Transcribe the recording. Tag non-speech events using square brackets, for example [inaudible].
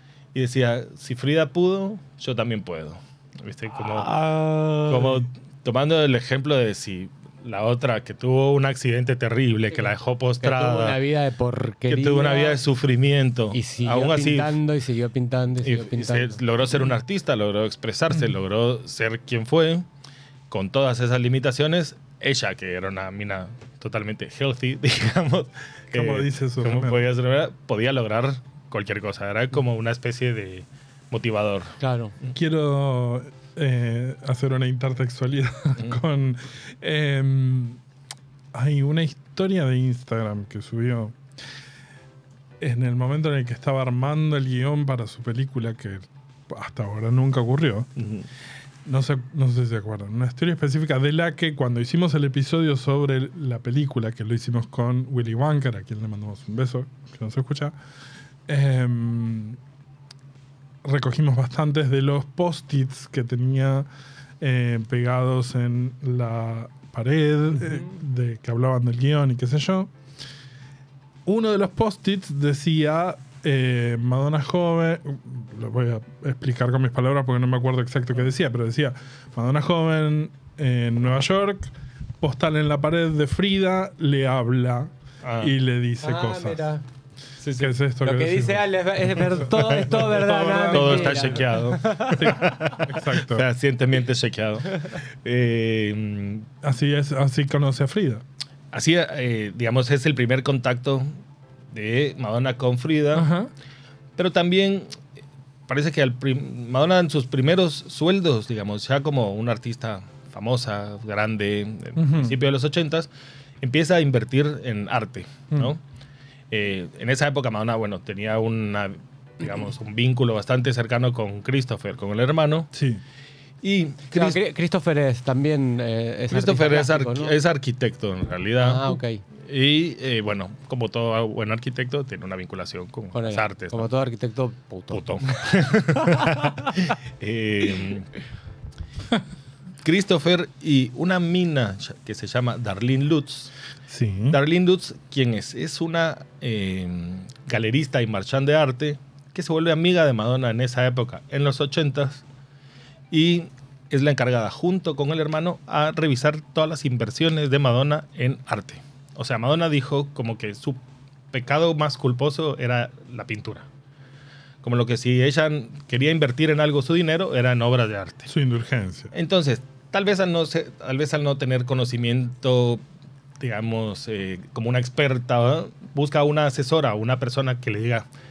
y decía, si Frida pudo, yo también puedo. ¿Viste? Como, Ah. como tomando el ejemplo de si la otra que tuvo un accidente terrible, que la dejó que postrada, tuvo una vida de porquería. que tuvo una vida de sufrimiento, Y siguió aún así pintando, y siguió pintando, y y- siguió y pintando. se- logró ser un artista, logró expresarse, logró ser quien fue, con todas esas limitaciones. Ella, que era una mina totalmente healthy, [laughs] digamos, eh, Como dice su como remera. podía, ser, ¿verdad? podía lograr cualquier cosa. Era como una especie de motivador. Claro. Quiero eh, hacer una intertextualidad [laughs] con. em, hay una historia de Instagram que subió en el momento en el que estaba armando el guión para su película, que hasta ahora nunca ocurrió. No sé, no sé si se acuerdan. Una historia específica de la que cuando hicimos el episodio sobre la película, que lo hicimos con Willy Wonka, a quien le mandamos un beso, que nos escucha, em, recogimos bastantes de los post-its que tenía eh, pegados en la pared, eh, de, que hablaban del guión y qué sé yo. Uno de los post-its decía eh, Madonna joven, lo voy a explicar con mis palabras porque no me acuerdo exacto qué decía, pero decía Madonna joven en Nueva York, postal en la pared de Frida, le habla Ah. y le dice cosas. ¿Qué es esto Lo que decimos? dice Ale es, ver- ver- todo, es todo verdad. Todo nada verdad. [laughs] Todo mentira. está chequeado, Exacto. fehacientemente chequeado. Eh, Así es, así conoce a Frida. así, eh, digamos, es el primer contacto de Madonna con Frida. Ajá. Pero también parece que al prim- Madonna en sus primeros sueldos, digamos, ya como una artista famosa, grande, en Ujú. principio de los 80s, empieza a invertir en arte, ¿no? Mm. Eh, en esa época Madonna, bueno, tenía una, digamos, un vínculo bastante cercano con Christopher, con el hermano, Sí. y Claro, Chris- Cri- Christopher es también. eh, es Christopher es, artista arqui- gráfico, ¿no? es arquitecto en realidad. Ah, ok. Y eh, bueno, como todo buen arquitecto, tiene una vinculación con, Con las él. artes. ¿no? Como todo arquitecto puto. Puto. [laughs] Eh, Christopher y una mina que se llama Darlene Lutz. Sí. Darlene Lutz, ¿quién es? Es una eh, galerista y marchand de arte que se vuelve amiga de Madonna en esa época, en los 80s, y es la encargada, junto con el hermano, a revisar todas las inversiones de Madonna en arte. O sea, Madonna dijo como que su pecado más culposo era la pintura. Como lo que si ella quería invertir en algo su dinero, era en obras de arte. Su indulgencia. Entonces, tal vez al no, se- tal vez al no tener conocimiento, digamos, eh, como una experta, ¿verdad? busca una asesora, una persona que le diga,